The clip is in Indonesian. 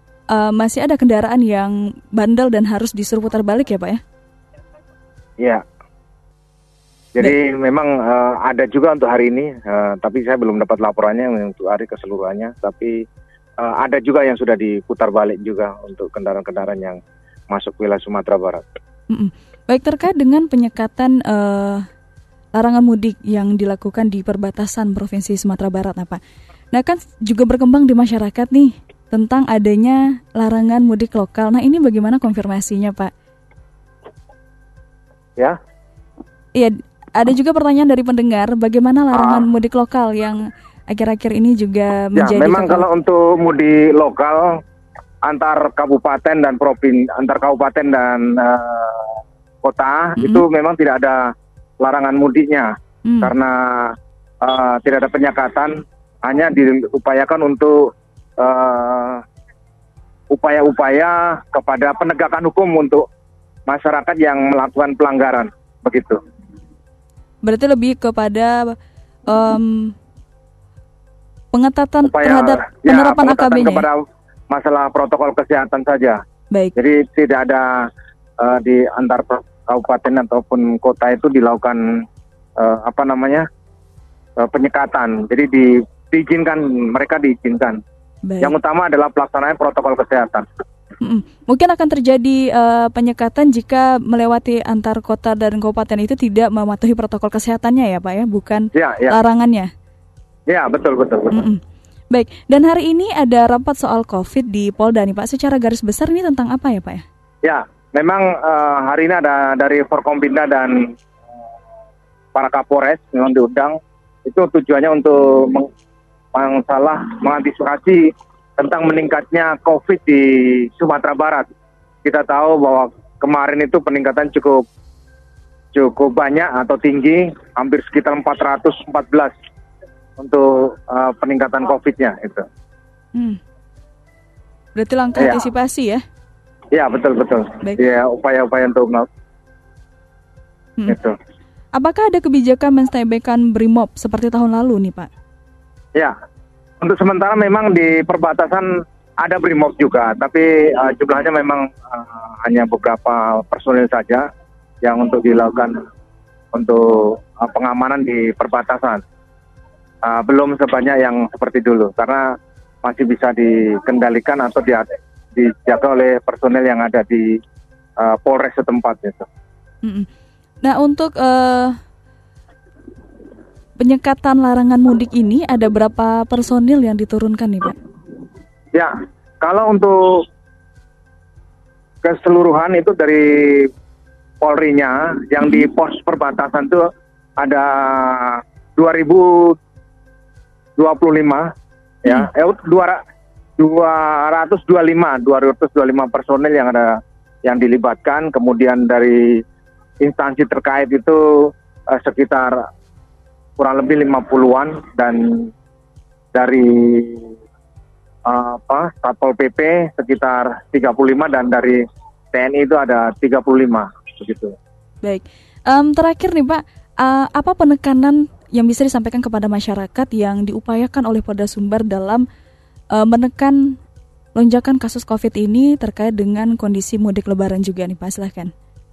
uh, masih ada kendaraan yang bandel dan harus disuruh putar balik ya Pak ya? Iya. Jadi Baik. memang uh, ada juga untuk hari ini, uh, tapi saya belum dapat laporannya untuk hari keseluruhannya. Tapi uh, ada juga yang sudah diputar balik juga untuk kendaraan-kendaraan yang masuk wilayah Sumatera Barat. Mm-mm. Baik terkait dengan penyekatan uh, larangan mudik yang dilakukan di perbatasan provinsi Sumatera Barat, apa? Nah kan juga berkembang di masyarakat nih tentang adanya larangan mudik lokal. Nah ini bagaimana konfirmasinya, Pak? Ya. Iya, ada juga pertanyaan dari pendengar, bagaimana larangan ah. mudik lokal yang akhir-akhir ini juga ya, menjadi. Ya, memang kalau untuk mudik lokal antar kabupaten dan provinsi, antar kabupaten dan uh, kota hmm. itu memang tidak ada larangan mudiknya hmm. karena uh, tidak ada penyekatan, hanya diupayakan untuk eh, upaya-upaya kepada penegakan hukum untuk masyarakat yang melakukan pelanggaran begitu. Berarti lebih kepada um, pengetatan Upaya, terhadap ya, penerapan ya, AKB-nya. kepada masalah protokol kesehatan saja. Baik. Jadi tidak ada uh, di antar kabupaten ataupun kota itu dilakukan uh, apa namanya uh, penyekatan. Jadi di, diizinkan mereka diizinkan. Baik. Yang utama adalah pelaksanaan protokol kesehatan. Mungkin akan terjadi uh, penyekatan jika melewati antar kota dan kabupaten itu tidak mematuhi protokol kesehatannya ya Pak ya, bukan ya, ya. larangannya. Ya betul betul. betul. Mm -mm. Baik, dan hari ini ada rapat soal COVID di Polda nih Pak. Secara garis besar ini tentang apa ya Pak ya? Ya, memang uh, hari ini ada dari Forkompinda dan para Kapolres memang diundang. Itu tujuannya untuk meng masalah mengantisipasi tentang meningkatnya COVID di Sumatera Barat. Kita tahu bahwa kemarin itu peningkatan cukup cukup banyak atau tinggi, hampir sekitar 414 untuk uh, peningkatan COVID-nya itu. Hmm. Berarti langkah ya. antisipasi ya? Ya betul betul. Baik. Ya upaya-upaya untuk hmm. itu. Apakah ada kebijakan menstaybackkan Brimob seperti tahun lalu nih Pak? Ya, untuk sementara memang di perbatasan ada Brimob juga, tapi uh, jumlahnya memang uh, hanya beberapa personil saja yang untuk dilakukan untuk uh, pengamanan di perbatasan. Uh, belum sebanyak yang seperti dulu karena masih bisa dikendalikan atau di, dijaga oleh personel yang ada di uh, Polres setempat gitu. Nah untuk uh, penyekatan larangan mudik ini ada berapa personil yang diturunkan nih Pak? Ya kalau untuk keseluruhan itu dari Polri-nya yang di pos perbatasan itu ada 2025 ya, hmm. eh 200 225 225 personel yang ada yang dilibatkan kemudian dari instansi terkait itu eh, sekitar kurang lebih 50-an dan dari uh, apa Satpol PP sekitar 35 dan dari TNI itu ada 35 begitu. Baik. Um, terakhir nih Pak, uh, apa penekanan yang bisa disampaikan kepada masyarakat yang diupayakan oleh Polda Sumbar dalam uh, menekan lonjakan kasus COVID ini terkait dengan kondisi mudik Lebaran juga nih Pak, silahkan.